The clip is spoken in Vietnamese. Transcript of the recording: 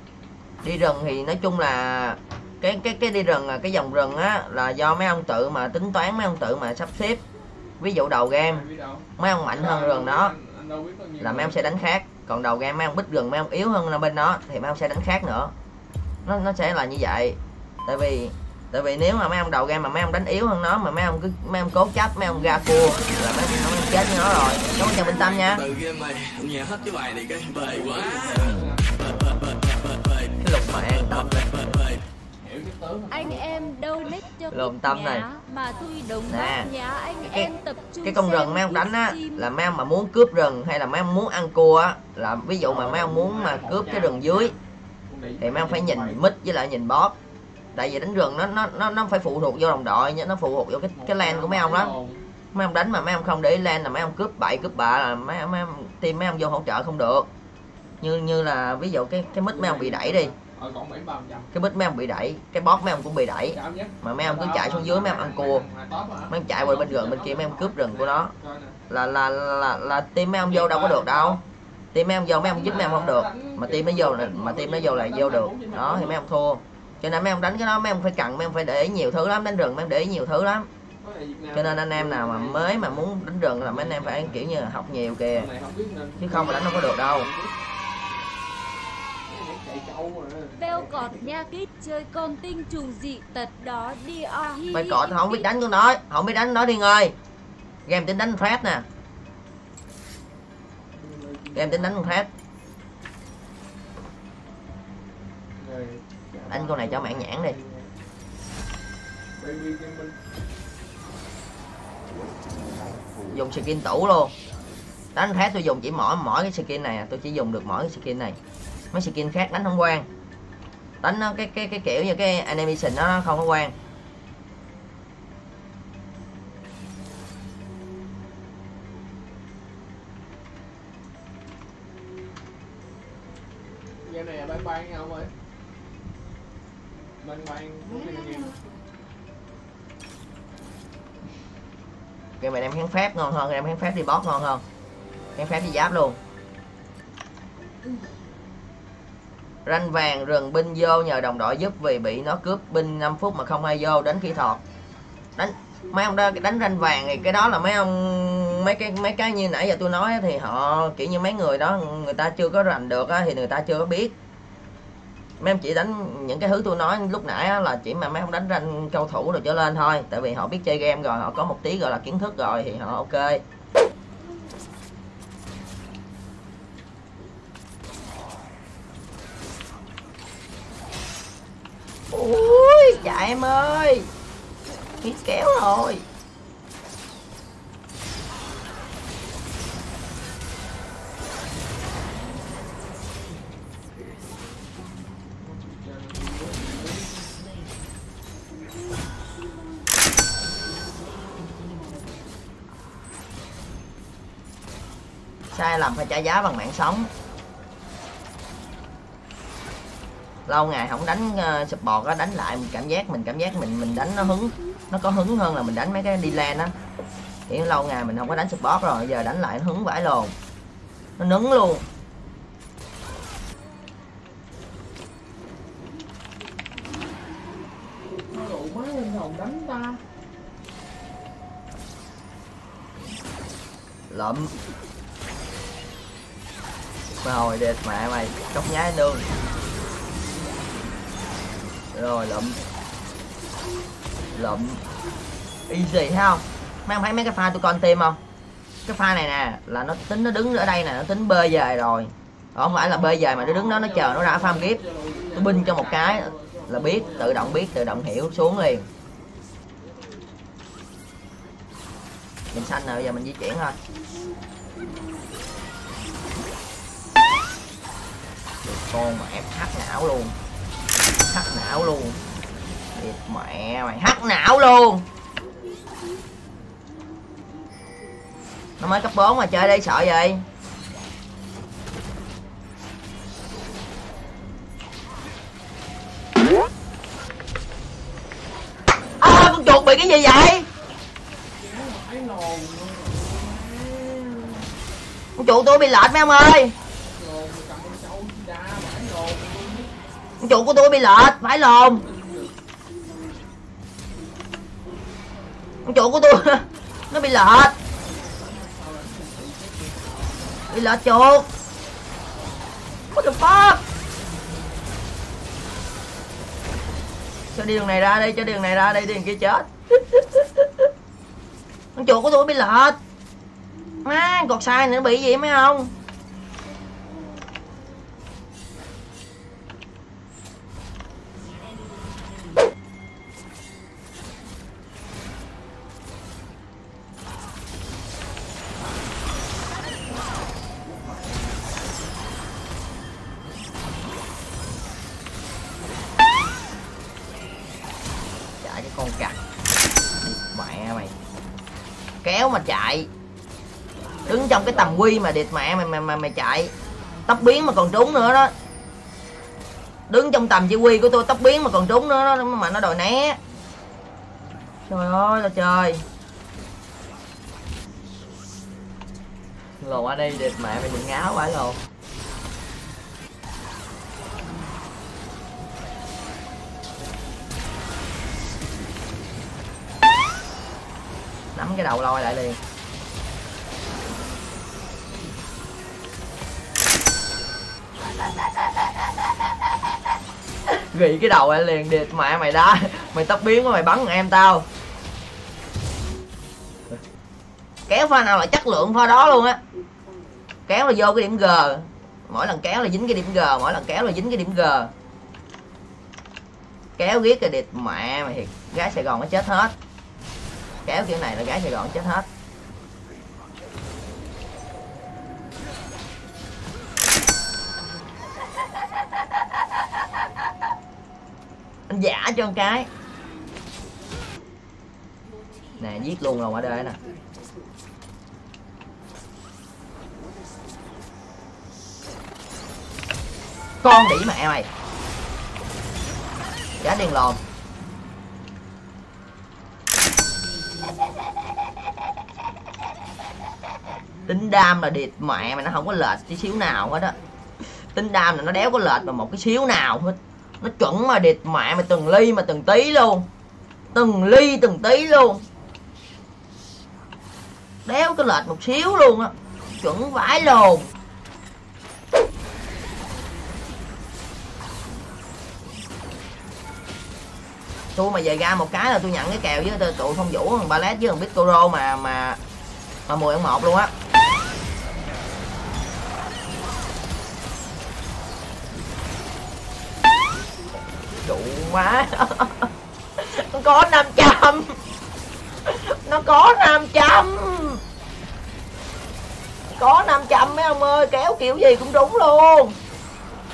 Đi rừng thì nói chung là cái cái cái đi rừng là cái dòng rừng á, là do mấy ông tự mà tính toán, mấy ông tự mà sắp xếp. Ví dụ đầu game, mấy ông mạnh hơn rừng đó, là mấy ông sẽ đánh khác. Còn đầu game mấy ông bích rừng, mấy ông yếu hơn là bên đó, thì mấy ông sẽ đánh khác nữa. Nó nó sẽ là như vậy. Tại vì tại vì nếu mà mấy ông đầu game mà mấy ông đánh yếu hơn nó mà mấy ông cứ mấy ông cố chấp mấy ông ra cua là mấy ông, mấy ông chết với nó rồi cảm ơn chào minh tâm nha từ game mày nghe hết cái bài này cái bời quá cái lục mà an tâm anh em donate cho Lộn tâm này. mà tôi đồng Nè, anh cái- em tập trung cái con rừng mấy ông đánh á là mấy ông mà muốn cướp rừng hay là mấy ông muốn ăn cua á là ví dụ mà mấy ông muốn mà cướp cái rừng dưới thì mấy ông phải nhìn mít với lại nhìn boss tại vì đánh rừng nó nó nó nó phải phụ thuộc vô đồng đội nhá nó phụ thuộc vô cái cái lan của mấy ông đó mấy ông đánh mà mấy ông không để ý lane là mấy ông cướp bậy cướp bạ là mấy mấy ông tìm mấy ông vô hỗ trợ không được như như là ví dụ cái cái mít mấy ông bị đẩy đi cái mít mấy ông bị đẩy cái bóp mấy ông cũng bị đẩy mà mấy ông cứ chạy xuống dưới mấy ông ăn cua mấy ông chạy qua bên rừng bên kia mấy ông cướp rừng của nó là là là là tìm mấy ông vô đâu có được đâu tìm mấy ông vô mấy ông giúp mấy ông không được mà tìm nó vô là mà tìm nó vô là vô được đó thì mấy ông thua cho nên mấy ông đánh cái đó mấy ông phải cần mấy ông phải để ý nhiều thứ lắm đánh rừng mấy ông để ý nhiều thứ lắm. Cho nên anh em nào mà mới mà muốn đánh rừng là mấy anh em phải kiểu như học nhiều kìa. Chứ không mà đánh không có được đâu. Veo cọt nha kít chơi con tinh trùng dị tật đó đi o hi mày cọt không biết đánh con nói không biết đánh nói đi ơi game tính đánh fred nè. Game tính đánh con đánh con này cho mạng nhãn đi. Dùng skin tủ luôn. Đánh khác tôi dùng chỉ mỗi mỗi cái skin này à. tôi chỉ dùng được mỗi cái skin này. Mấy skin khác đánh không quan. Đánh nó cái cái cái kiểu như cái animation nó không có quan. Cái mày đem kháng phép ngon hơn đem kháng phép đi boss ngon hơn. Kháng phép đi giáp luôn. Ranh vàng rừng binh vô nhờ đồng đội giúp vì bị nó cướp binh 5 phút mà không ai vô đến khi thọt. Đánh mấy ông đó đánh ranh vàng thì cái đó là mấy ông mấy cái mấy cái như nãy giờ tôi nói thì họ kiểu như mấy người đó người ta chưa có rành được á, thì người ta chưa có biết mấy em chỉ đánh những cái thứ tôi nói lúc nãy á, là chỉ mà mấy không đánh ranh cao thủ rồi trở lên thôi. Tại vì họ biết chơi game rồi họ có một tí gọi là kiến thức rồi thì họ ok. Ui chạy em ơi. Biết kéo rồi. Sai lầm phải trả giá bằng mạng sống. Lâu ngày không đánh uh, support á đánh lại mình cảm giác mình cảm giác mình mình đánh nó hứng nó có hứng hơn là mình đánh mấy cái đi lan á. Kiểu lâu ngày mình không có đánh support rồi giờ đánh lại nó hứng vãi lồn. Nó nứng luôn. Nó đánh ta lụm rồi đẹp mẹ mày cốc nhái nương rồi, lụm. Lụm. Easy thấy không? Mấy thấy mấy cái pha tôi con tim không? Cái pha này nè, là nó tính, nó đứng ở đây nè, nó tính bơi về rồi. Ờ, không phải là bơi về mà nó đứng đó, nó chờ nó ra farm kiếp. Tôi binh cho một cái là biết, tự động biết, tự động hiểu, xuống liền. Mình xanh rồi, bây giờ mình di chuyển thôi. Con mà ép hắt não luôn. Hắt não luôn. Điệt mẹ mày hắt não luôn. Nó mới cấp 4 mà chơi đây sợ vậy? à, con chuột bị cái gì vậy? Con chuột tôi bị lệch mấy ông ơi. Con của tôi bị lệch, phải lồn chỗ của tôi nó bị lệch. Bị lệch chuột. What the fuck? Cho đi đường này ra đây cho đường này ra đây đường kia chết. Con chuột của tôi bị lệch. Má còn sai nữa, bị gì mấy không? Kéo mà chạy. Đứng trong cái tầm quy mà địt mẹ mày mày mày, mày chạy. Tóc biến mà còn trúng nữa đó. Đứng trong tầm chỉ quy của tôi tóc biến mà còn trúng nữa đó mà nó đòi né. Trời ơi là trời. Lồ qua đây địt mẹ mày đừng ngáo phải lồ. Nắm cái đầu lôi lại liền. Gỉ cái đầu lại liền, điệt mẹ, mày đá. Mày tóc biến quá, mày bắn em tao. Kéo pha nào là chất lượng pha đó luôn á. Kéo là vô cái điểm g. Mỗi lần kéo là dính cái điểm g, mỗi lần kéo là dính cái điểm g. Kéo giết cái điệt mẹ, mày thiệt. Gái sài gòn nó chết hết kéo kiểu này là gái sài gòn chết hết. Anh giả cho một cái. Nè, giết luôn rồi ở đây nè. Con đĩ mẹ mày. Trả tiền lồn tính đam là điệt mẹ mà nó không có lệch tí xíu nào hết á. Tính đam là nó đéo có lệch mà một cái xíu nào hết. Nó chuẩn mà điệt mẹ mà từng ly mà từng tí luôn. Từng ly, từng tí luôn. Đéo cái lệch một xíu luôn á. Chuẩn vãi lồn. Tôi mà về ra một cái là tôi nhận cái kèo với tụi phong vũ, thằng ballet với thằng bitcoro mà mà mà mười ăn một luôn á. Quá. Nó có 500 nó có 500 có 500 mấy ông ơi kéo kiểu gì cũng đúng luôn.